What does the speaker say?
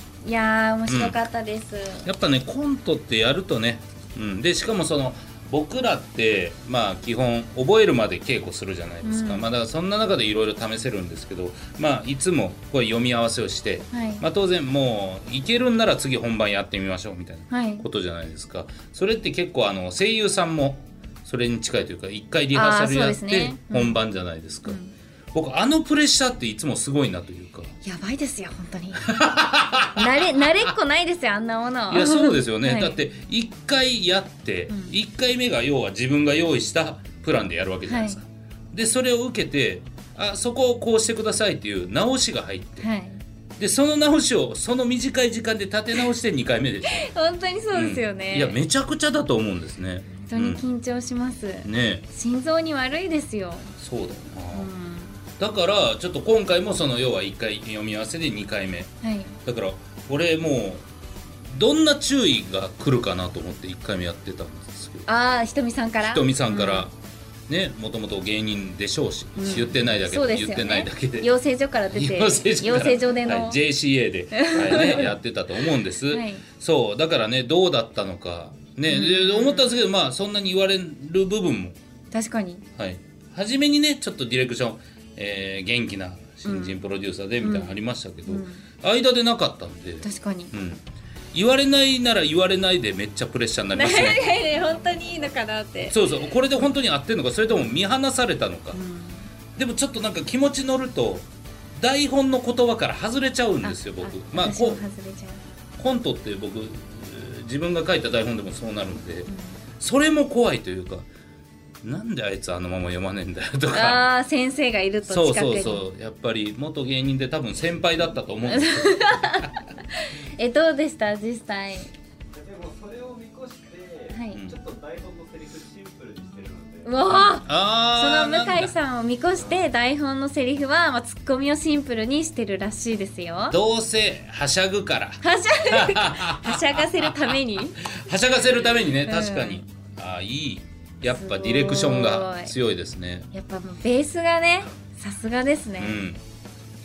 いやー面白かったです、やっぱね、コントってやるとね、うん。で、しかもその、僕らって、まあ、基本、覚えるまで稽古するじゃないですか。うんまあ、だからそんな中でいろいろ試せるんですけど、まあ、いつも、これ読み合わせをして、はい、まあ、当然、もう、いけるんなら次本番やってみましょう、みたいな。はいことじゃないですかそれって結構あの声優さんもそれに近いというか一回リハーサルやあーっそうですてねうん本番じゃないですか、うん僕あのプレッシャーっていつもすごいなというかやばいですよ本当に慣 れ慣れっこないですよあんなものいやそうですよね、 はいだって一回やって、ん一回目が要は自分が用意したプランでやるわけじゃないですか、はでそれを受けてあそこをこうしてくださいっていう直しが入って、はいでその直しをその短い時間で立て直して2回目でしょ本当に そうですよね、うんいやめちゃくちゃだと思うんですね本当に緊張します、うんねえ心臓に悪いですよ、そうだよな、うん、だからちょっと今回もその要は1回読み合わせで2回目はいだから俺もうどんな注意が来るかなと思って1回目やってたんですけどああひとみさんからひとみさんから、ねもともと芸人でしょうし、うん言ってないだけそうで、ですよ言ねってないだけで養成所から出て 養成所での、はい JCA で、 はいね、やってたと思うんです、はいそうだからねどうだったのかね、で思ったんですけどまあそんなに言われる部分も確かにはい、初めにねちょっとディレクション、えー元気な新人プロデューサーでみたいなのありましたけど、間でなかったんで、確 かにうん、言われないなら言われないでめっちゃプレッシャーになります ね本当にいいのかなってそうそうこれで本当に合ってんのかそれとも見放されたのか、でもちょっとなんか気持ち乗ると台本の言葉から外れちゃうんですよ僕まあ私もこ外れちゃうコントって僕えー自分が書いた台本でもそうなるんで、それも怖いというかなんであいつあのまま読まねえんだよとか ああ先生がいるとそう近くにそうそうやっぱり元芸人で多分先輩だったと思うんです よえどうでした実際でもそれを見越して、はいちょっと台本のセリフシンプルにしてるので、うわああーその向井なんださんを見越して台本のセリフは、まあ、ツッコミをシンプルにしてるらしいですよはどうせはしゃぐからしゃはしゃがせるためにはしゃがせるためにねん確かに、ああいいやっぱディレクションが強いですねやっぱもうベースがねさすがですねう、ん